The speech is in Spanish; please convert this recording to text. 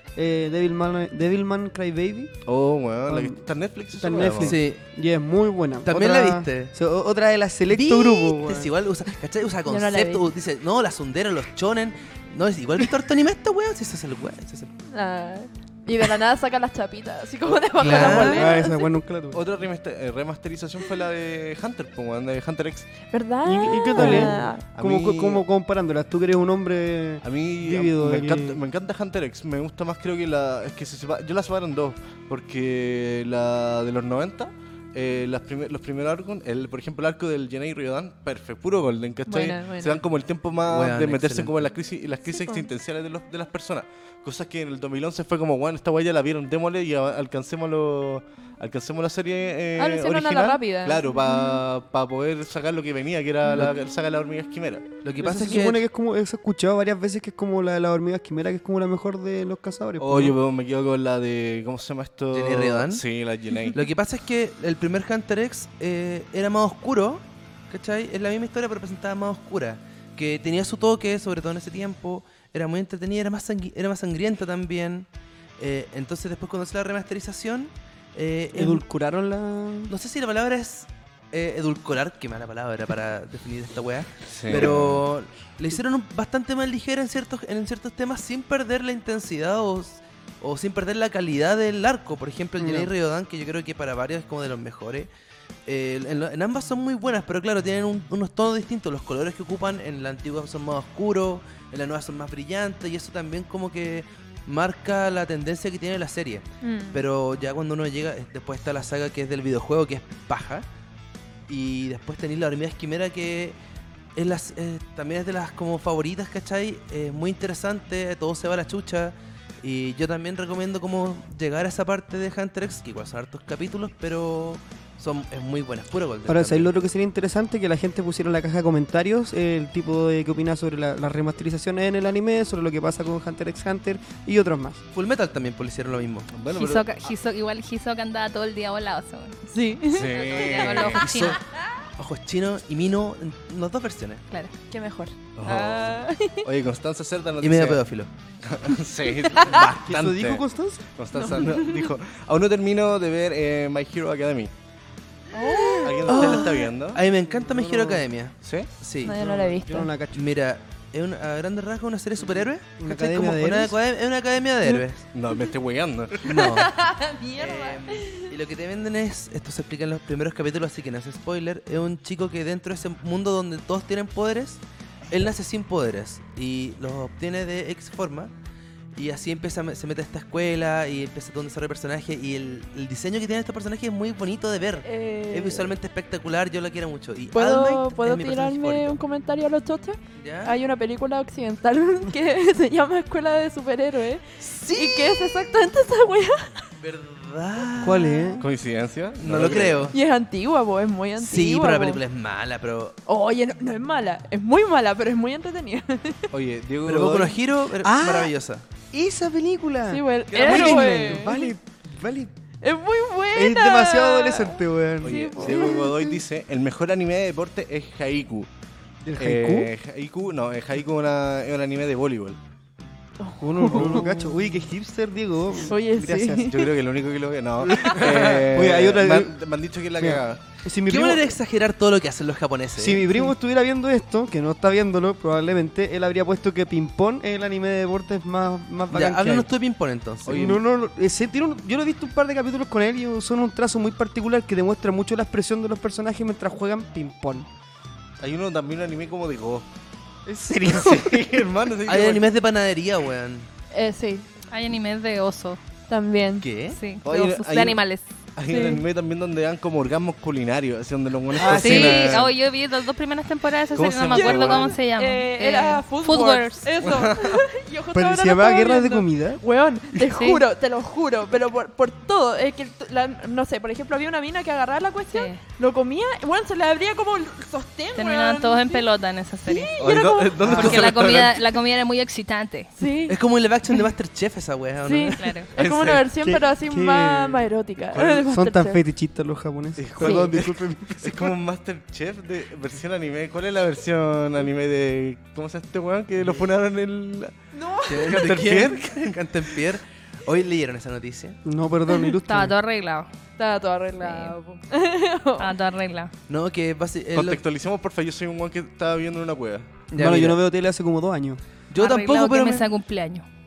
Eh, Devilman, Devilman Crybaby. Oh, weón, la que Um, está en Netflix. está esa en weá, Netflix. po. Sí. Y es muy buena. ¿También Otra- la viste? se- o- otra de las selecto Viste, grupo. weón. si igual usa, ¿cachai? Usa Yo no la concepto, vi. u- dice, no, la sundera, los chonen. No, es igual Víctor Tony Mesto, weón. Si ese es el weón. si ese es el- Ah, Y de la nada saca las chapitas, así como debajo de la Claro. polera. Ah, esa weón nunca la tuve. Otra remaster- eh, remasterización fue la de Hunter, po, weón, de Hunter X. ¿Verdad? ¿Y- y qué tal, eh? A Como, mí- como comparándolas, tú que eres un hombre... A mí a- Vívido me, el- encanta, me encanta Hunter X, me gusta más creo que la... Es que se sepa- yo la separo en dos, porque la de los 90, eh, las primer- los primeros arcos, el, por ejemplo el arco del Jenny Riodan, perfecto, puro golden, ¿cachai? Bueno, bueno. Se dan como el tiempo más Weón, de meterse excelente. como en las crisis, en las crisis po. existenciales de, los- de las personas. Cosas que en el 2011 fue como, bueno, esta guaya la vieron, démosle y a- alcancemos lo- Alcancemos la serie eh, Ah, lo hicieron a la original, rápida. claro, para poder sacar lo que venía, que era la saga de la hormiga esquimera. Lo que ¿Qué pasa es Se que. supone que es como, eso he escuchado varias veces que es como la de las hormigas quimera, que es como la mejor de los cazadores. po, Oye, ¿no? weón, Oh, me quedo con la de. ¿Cómo se llama esto? ¿Jenny Riodan? Sí, la Jenny. Lo que pasa es que el primer Hunter X eh, era más oscuro, ¿cachai? Es la misma historia, pero presentada más oscura. Que tenía su toque, sobre todo en ese tiempo. Era muy entretenida, era más, sangui- era más sangrienta también. Eh, entonces, después, cuando hace la remasterización. eh, es- Edulcuraron la... no sé si la palabra es eh, edulcorar, qué mala palabra para definir esta weá. Sí. Pero le hicieron un- bastante más ligera en ciertos, en ciertos temas sin perder la intensidad o, s- o sin perder la calidad del arco. Por ejemplo, el Ya. Jenny Riodan, que yo creo que para varios es como de los mejores. Eh, en, lo- en ambas son muy buenas, pero claro, tienen un- unos tonos distintos. Los colores que ocupan en la antigua son más oscuros, en la nueva son más brillantes y eso también como que marca la tendencia que tiene la serie. Mm. Pero ya cuando uno llega, eh, después está la saga que es del videojuego, que es paja. Y después tenéis la hormiga esquimera, que es las, eh, también es de las como favoritas, ¿cachai? Es muy interesante, todo se va a la chucha. Y yo también recomiendo como llegar a esa parte de Hunter X, que igual son hartos capítulos, pero son, es muy buena, es puro golden. Ahora, ¿sabes también. lo otro que sería interesante? Que la gente pusiera en la caja de comentarios eh, el tipo de que opina sobre la- las remasterizaciones en el anime, sobre lo que pasa con Hunter x Hunter y otros más. Full Metal también pues, le hicieron lo mismo. Bueno, pero- Hisoka- Hiso- igual Hisoka andaba todo el día volado. ese weón. Sí. Con Sí. los ojos Hizo chinos, Ojos Chinos y Mino en las dos versiones. claro. Qué mejor. Oh. Ah. Oye, Constanza Cerda nos Y medio dice- pedófilo. Sí, ¿Qué eso dijo bastante. Constanza? Constanza no- dijo: Aún no termino de ver eh, My Hero Academy. Oh, ¿Alguien de ustedes la está viendo? A mí me encanta My No, Hero no. Academia. ¿Sí? Sí. No, yo no la he visto. Yo no la cacho. Mira, es una, a grandes rasgos una serie de superhéroes. ¿Una ¿cachai? academia Como de una héroes? academia- es una academia de héroes. No, me estoy hueando. No. Ah, Mierda. Eh, y lo que te venden es, esto se explica en los primeros capítulos, así que no es spoiler, es un chico que dentro de ese mundo donde todos tienen poderes, él nace sin poderes y los obtiene de X forma. Y así empieza, a me- se mete a esta escuela y empieza todo un desarrollo de personaje. Y el, el diseño que tiene este personaje es muy bonito de ver. Eh, Es visualmente espectacular, yo lo quiero mucho. Y All ¿Puedo, Might ¿puedo es mi personaje tirarme favorito. Ah. un comentario a los chochas? ¿Ya? Hay una película occidental que se llama Escuela de Superhéroes. ¡Sí! ¿Y qué es exactamente esa wea? ¿Verdad? ¿Cuál es? ¿Coincidencia? No lo creo. Y es antigua, po, es muy antigua. Sí, pero la po. película es mala, pero. Oye, no, no es mala, es muy mala, pero es muy entretenida. Oye, Diego Pero Boku no Godoy, Hero, pero Ah. maravillosa. ¡Esa película! Sí, weón. Ah, Era Héroe. Oye, weón. Vale, vale. Es muy buena. Es demasiado adolescente, weón. oye, Sí, po. Diego Godoy dice: El mejor anime de deporte es Haiku. ¿Del haiku? Eh, Haiku, no, es Haiku una- es un anime de voleibol. Uno no lo cacho. Uy, qué hipster, Diego. Oye, sí. Gracias. Yo creo que lo único que lo veo, no. Eh, Oye, hay otra- Me han, me han dicho que es la Mira. cagada. Si mi Qué primo- manera de exagerar todo lo que hacen los japoneses. Si mi primo estuviera viendo esto, que no está viéndolo, probablemente él habría puesto que Pimpón es el anime de deportes más, más bacán ya, que hay. háblanos tú de ping-pong entonces. Oye, no, no, no, ese tiene un- yo lo he visto un par de capítulos con él y son un trazo muy particular que demuestra mucho la expresión de los personajes mientras juegan ping-pong. Hay uno también un anime como de Go. ¿En serio? Sí, hermano. sí, Hay yo- animes de panadería, weón. Eh, sí, Hay animes de oso. también. ¿Qué? Sí, de, Oye, osos, hay de un- animales. Hay Sí. un anime también donde dan como orgasmos culinarios, así donde los buenos Ah, Sí, cocinan. oh, yo vi las dos primeras temporadas de esa ¿Cómo serie, se no me llama? acuerdo cómo Eh, se llama. Eh, Eh, era Food, Wars. Wars. Eso. Yo justo Pero ahora se lo estaba llamaba guerra de viendo. comida. Weón, te Sí. juro, te lo juro, pero por, por todo. Es que, t- la- no sé, por ejemplo, había una mina que agarraba la Sí. cuestión, lo comía, weón, se le abría como el sostén. Terminaban weón, todos en sí. pelota en esa serie. Oye, era ¿dó- como- ¿dónde está ah, Porque ese la comida, restaurante? la comida era muy excitante. Sí, Es como el live action de Masterchef esa wea, ¿o ¿no? sí. Claro. Es como una Ese- versión, qué- pero así qué- más, más erótica. Son tan Masterchef. fetichistas los japoneses. Sí. Perdón, disculpen. Es como un Masterchef de versión anime. ¿Cuál es la versión anime de. ¿Cómo se llama este weón? Que lo funaron el. No, ¿Cantempier? ¿Cantempier? Hoy leyeron esa noticia. No, perdón, Estaba ilustra. todo arreglado. estaba todo arreglado. po. Estaba todo arreglado. No, que basi- es lo- Contextualicemos, porfa. Yo soy un weón que estaba viviendo en una cueva. Ya, Bueno, yo mira. no veo tele hace como dos años. Yo tampoco, pero me... me, mesa de cumpleaños.